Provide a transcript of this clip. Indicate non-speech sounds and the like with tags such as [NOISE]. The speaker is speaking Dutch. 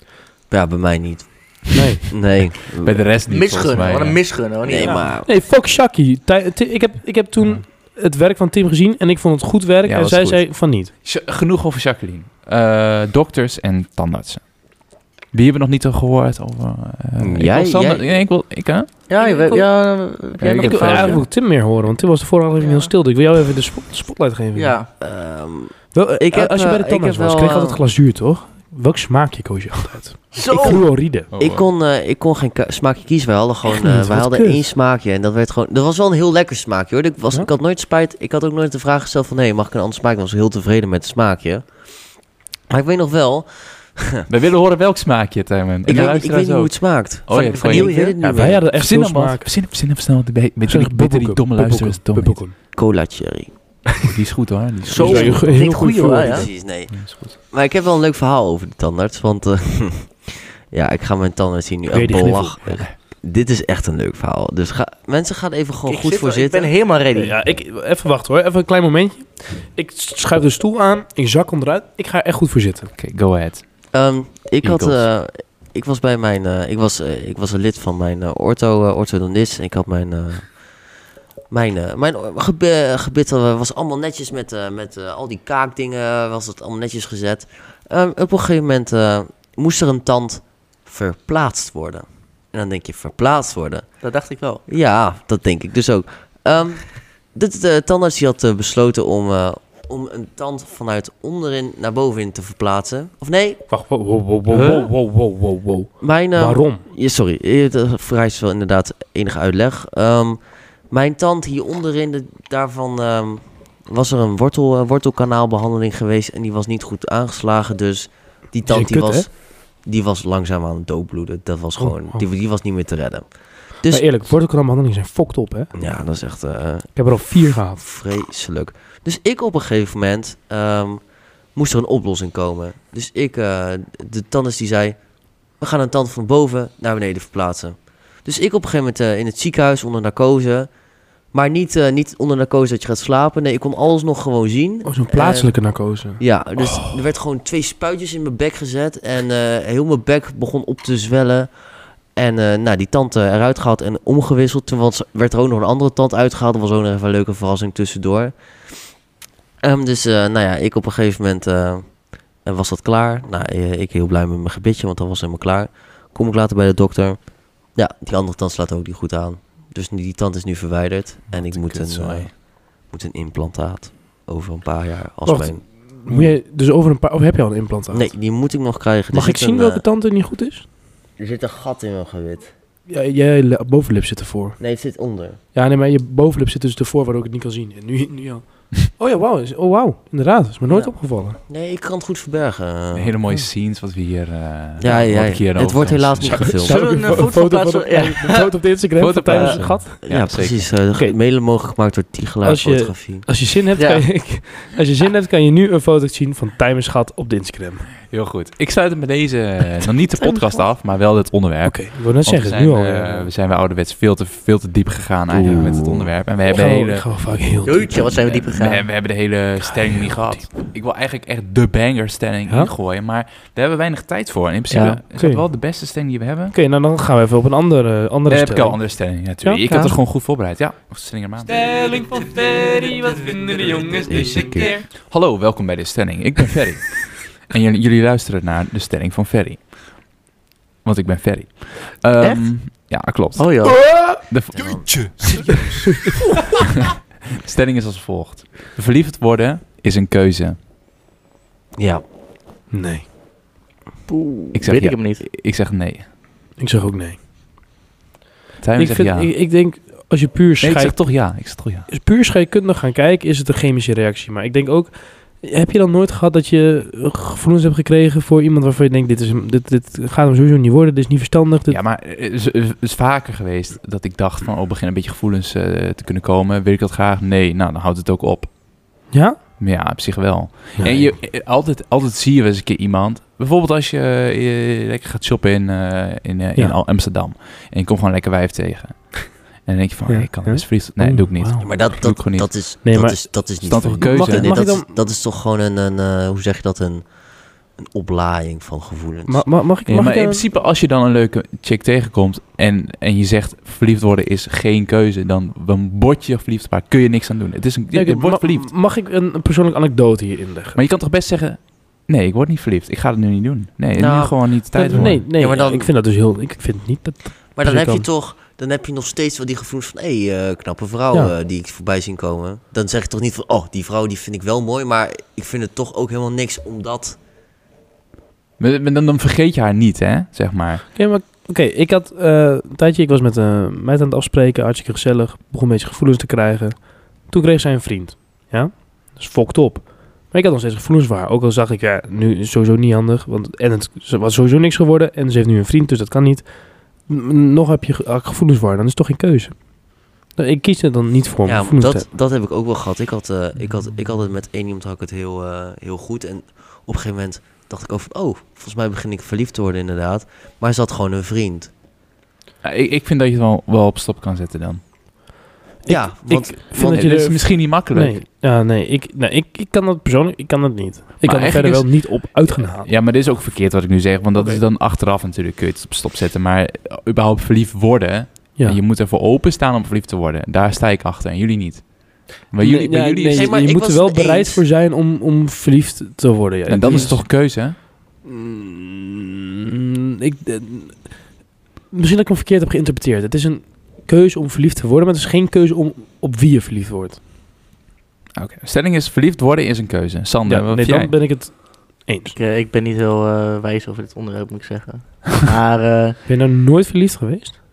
Ja. Ja, bij mij niet. Nee. Nee. Bij de rest niet, volgens Misgunnen, mij. wat ja. een misgunnen. hoor. Niet- Nee, Ja. maar... nee, fuck Shaki. Ti- Ti- Ik heb, ik heb toen het werk van Tim gezien en ik vond het goed werk. Ja, en was zij goed. zei van niet. Ja, Genoeg over Jacqueline. Eh, dokters en tandartsen. Wie hebben we nog niet gehoord over... eh, ik Mm, Jij- wil Sander- jij- Oh, nee, ik wil... Ik, hè? Ja, je weet- ja, eh, heb jij ik nog- Ik heb wil vijf, eigenlijk ja. ook Tim meer horen, want Tim was de vorige aflevering Ja. heel stil. Dus ik wil jou even de spo- spotlight geven. Ja, ehm, Wel, eh, Ik heb, als je bij de eh, ik tandarts heb was, wel, kreeg je altijd eh, glazuur, toch? Welk smaakje koos je altijd? zo! Fluoride. Oh, ik, kon, eh, ik kon geen ka- smaakje kiezen. Wij hadden gewoon... Echt niet, eh, wij wat hadden kut. één smaakje. En dat werd gewoon... Dat was wel een heel lekker smaakje, hoor. Ik, was, Ja? ik had nooit spijt. Ik had ook nooit de vraag gesteld van... Hé, hey, mag ik een ander smaakje? Ik was heel tevreden met het smaakje. Maar ik weet nog wel... We willen horen welk smaakje, Tijmen. En Ik, de weet, ik luisteraars weet niet hoe ook. het smaakt. Oh ja, Van, dat vond je ik niet. weet het niet Ja, wij meer. hadden echt Verzin veel hem al. smaak. Verzin hem- verzin hem snel. want ik weet- Met die- met die domme luisteraars. dom niet. Cola cherry. Die is goed hoor. Die is Zo, goed. Heel heel goed goed, goeie voor hoor, je. ja. Precies, nee. Die is goed. Maar ik heb wel een leuk verhaal over de tandarts. Want eh, [LAUGHS] ja, ik ga mijn tandarts hier nu Weer echt die knuffel. belachelijk. Dit is echt een leuk verhaal. Dus ga, mensen gaan even gewoon Ik goed zit voor wel- zitten. Ik ben helemaal ready. Ja, ik, even wachten hoor. Even een klein momentje. Ik schuif de stoel aan. Ik zak onderuit. Ik ga er echt goed voor zitten. Oké, go ahead. Ehm, ik, had, Eagles. eh, ik was bij mijn, eh, ik, was, eh, ik was een lid van mijn eh, ortho, eh, orthodontist en ik had mijn, eh, mijn, eh, mijn o- gebe- eh, gebit eh, was allemaal netjes met, eh, met eh, al die kaakdingen, eh, was het allemaal netjes gezet. Ehm, op een gegeven moment eh, moest er een tand verplaatst worden. En dan denk je, verplaatst worden? Dat dacht ik wel. Ja, dat denk ik dus ook. Ehm, [LAUGHS] de, de, de tandarts die had eh, besloten om, eh, om een tand vanuit onderin naar bovenin te verplaatsen. Of nee, Wacht, wow, wow, wow, wow, wow, wow, wow, wow, wow. mijn... eh, Waarom? Ja, sorry, eh, dat vereist wel inderdaad enige uitleg. Ehm, mijn tand hier onderin, de- daarvan ehm, was er een wortel, eh, wortelkanaalbehandeling geweest en die was niet goed aangeslagen. Dus Dat die is tand een die kut, was, die was langzaam aan het doodbloeden. Dat was Oh, gewoon, oh. Die, die was niet meer te redden. Maar Dus eerlijk, wortelkrambehandelingen zijn fokt op, hè? ja, dat is echt... eh, Ik heb er al vier gehad. Vreselijk. Dus ik op een gegeven moment ehm, moest er een oplossing komen. Dus ik, eh, de tandarts die zei, we gaan een tand van boven naar beneden verplaatsen. Dus ik op een gegeven moment eh, in het ziekenhuis onder narcose. Maar niet, eh, niet onder narcose dat je gaat slapen. Nee, ik kon alles nog gewoon zien. Oh, zo'n plaatselijke narcose. Ja, dus er werd gewoon twee spuitjes in mijn bek gezet. En eh, heel mijn bek begon op te zwellen. En eh, nou, die tand eh, eruit gehaald en omgewisseld. Toen was, werd er ook nog een andere tand uitgehaald. Dat was ook nog even een leuke verrassing tussendoor. Ehm, dus eh, nou ja, ik op een gegeven moment eh, eh, was dat klaar. Nou, eh, ik heel blij met mijn gebitje, want dat was helemaal klaar. Kom ik later bij de dokter. Ja, die andere tand slaat ook niet goed aan. Dus nu- die tand is nu verwijderd. En ik een moet een, kutzooi. eh, moet een implantaat over een paar jaar. Als Wacht, mijn Moet je dus over een paar... Of heb je al een implantaat? Nee, die moet ik nog krijgen. Er Mag ik zit zien een, welke eh, tand er niet goed is? Er zit een gat in mijn gewit. Ja, jij le- bovenlip zit ervoor. Nee, het zit onder. Ja, nee, maar je bovenlip zit dus ervoor, waardoor ik het niet kan zien. En nu, nu al. [LAUGHS] Oh ja, wauw. is- Oh, wauw. Inderdaad. is me nooit Ja. opgevallen. Nee, ik kan het goed verbergen. Hele mooie Ja. scenes wat we hier... eh, ja, wat ja. ik hier Het wordt over- helaas niet gefilmd. Zullen we een, Zou ik eh, foto plaatsen? op, ja, een foto op de Instagram Foto van tijdens plaatsen. het gat? Ja, Ja, zeker. precies. eh, Oké. Mede mogelijk gemaakt door Tigelaar Als je- Fotografie. Als je zin hebt, Ja. kan je, als je, zin hebt, kan je nu een foto zien van Timers gat op de Instagram. Oké, Heel goed. Ik sluit hem bij deze, eh, nog niet [LAUGHS] de podcast af, maar wel het ik onderwerp. wil net Want we zeggen, zijn, nu al. eh, ja. we zijn bij ouderwets veel te, veel te diep gegaan eigenlijk Oeh. met het onderwerp. En we Oh, Ik hebben, ga wel- hele, ik ga wel vaak heel diep. Jeetje, wat zijn we diep we, hebben- gegaan. we hebben de hele stelling niet gehad. Ik wil eigenlijk echt de banger stelling Ja? ingooien, maar daar hebben we weinig tijd voor. En in principe Ja, is oké. dat wel de beste stelling die we hebben. Oké, nou dan gaan we even op een andere, andere Daar heb ik al stelling. andere stelling natuurlijk. Ja? ik heb Ja. het gewoon goed voorbereid. Ja, Nog stelling eraan. Stelling van Ferry, wat vinden de jongens deze keer? Hallo, welkom bij de stelling. Ik ben [LAUGHS] Ferry. en jullie, jullie luisteren naar de stelling van Ferry. Want ik ben Ferry. Ehm, Echt? Ja, klopt. Oh joh. De v- [LAUGHS] De stelling is als volgt. Verliefd worden is een keuze. Ja. Nee, Ik zeg Weet ja. ik hem niet. Ik zeg nee. ik zeg ook nee. Tuin Ik, zegt vind, ja. ik, ik denk, als je puur nee, ik scheidt zeg toch ja. Ik zeg toch ja. Als je puur scheikundig gaan kijken, is het een chemische reactie. Maar ik denk ook, heb je dan nooit gehad dat je eh, gevoelens hebt gekregen voor iemand waarvan je denkt, dit, is, hem- dit, dit gaat hem sowieso niet worden, dit is niet verstandig. Dit... Ja, maar het is, het is vaker geweest dat ik dacht van... Oh, begin een beetje gevoelens eh, te kunnen komen. Wil ik dat graag? Nee. Nou, dan houdt het ook op. Ja? Maar ja, op zich wel. Ja, En je, eh, altijd, altijd zie je wel eens een keer iemand. Bijvoorbeeld als je, eh, lekker gaat shoppen in, eh, in, eh, Ja. in Al- Amsterdam. En je komt gewoon lekker wijf tegen. En dan denk je van, Ja. hey, ik kan best verliefd. Nee, Oh, doe ik niet. wauw. Ja, Maar dat, Doe ik dat, gewoon niet. dat, is, Nee, dat, maar- is, dat is niet Is dat voor toch je. een keuze? Mag ik- Nee, mag dat, ik is, dat is toch gewoon een, een eh, hoe zeg je dat, een, een oplaaiing van gevoelens. Ma- ma- mag ik, Ja, mag maar ik in dan- principe, als je dan een leuke chick tegenkomt en, en je zegt verliefd worden is geen keuze, dan, dan word je verliefd, maar kun je niks aan doen. Het is een, je, Oké, je wordt ma- verliefd. Mag ik een, een persoonlijke anekdote hier inleggen? Maar je kan toch best zeggen, nee, ik word niet verliefd. Ik ga het nu niet doen. Nee, Nou, nu gewoon niet tijd Nee, voor. nee, nee Ja, maar dan- ik vind dat dus heel... Ik vind niet dat... maar dan je heb je kan- toch, dan heb je nog steeds wel die gevoelens van, hé, hey, eh, knappe vrouw Ja. eh, die ik voorbij zien komen. Dan zeg je toch niet van, oh, die vrouw die vind ik wel mooi, maar ik vind het toch ook helemaal niks omdat... Maar- maar Dan, dan vergeet je haar niet, hè, zeg maar. Oké, maar oké, ik had eh, een tijdje, ik was met een meid aan het afspreken, hartstikke gezellig, begon een beetje gevoelens te krijgen. Toen kreeg zij een vriend, ja? Dus fokt op. Maar ik had nog steeds gevoelens voor haar, ook al zag ik, ja, nu is het sowieso niet handig, want en het ze was sowieso niks geworden en ze heeft nu een vriend, dus dat kan niet. M- Nog heb je ge- ah, gevoelens voor haar, dan is het toch geen keuze. Nou, Ik kies er dan niet voor om Ja, gevoelens te dat, dat heb ik ook wel gehad. Ik had, eh, ik had, ik had het met één iemand had ik het heel, eh, heel goed. En op een gegeven moment dacht ik over, oh, volgens mij begin ik verliefd te worden inderdaad. Maar ze had gewoon een vriend. Nou, Ja, Ik, ik vind dat je het wel, wel op stop kan zetten dan. hebben. ja, want ik vind want- dat je dat is er- misschien niet makkelijk. Nee, ja, nee, ik, nee ik, ik kan dat persoonlijk ik kan dat niet. Ik kan er eigenlijk verder is- wel niet op uitgehaald. Ja, maar dit is ook verkeerd wat ik nu zeg. Want dat Oké. is dan achteraf natuurlijk kun je het op stop zetten. Maar eh, überhaupt verliefd worden. Ja. Je moet ervoor openstaan om verliefd te worden. Daar sta ik achter. En jullie niet. Maar jullie, Nee, bij ja, jullie nee, is- Hey, maar je ik moet er was wel het bereid eens. voor zijn om, om verliefd te worden. Ja. en dan is het toch een keuze? Mm, ik, eh, misschien dat ik hem verkeerd heb geïnterpreteerd. Het is een keuze om verliefd te worden, maar het is geen keuze om op wie je verliefd wordt. Oké. Stelling is, verliefd worden is een keuze. Sander, ja, wat nee, vind dan jij? ben ik het eens. Ik, eh, ik ben niet heel eh, wijs over dit onderwerp, moet ik zeggen. Maar, eh, Ben je nou nooit verliefd geweest?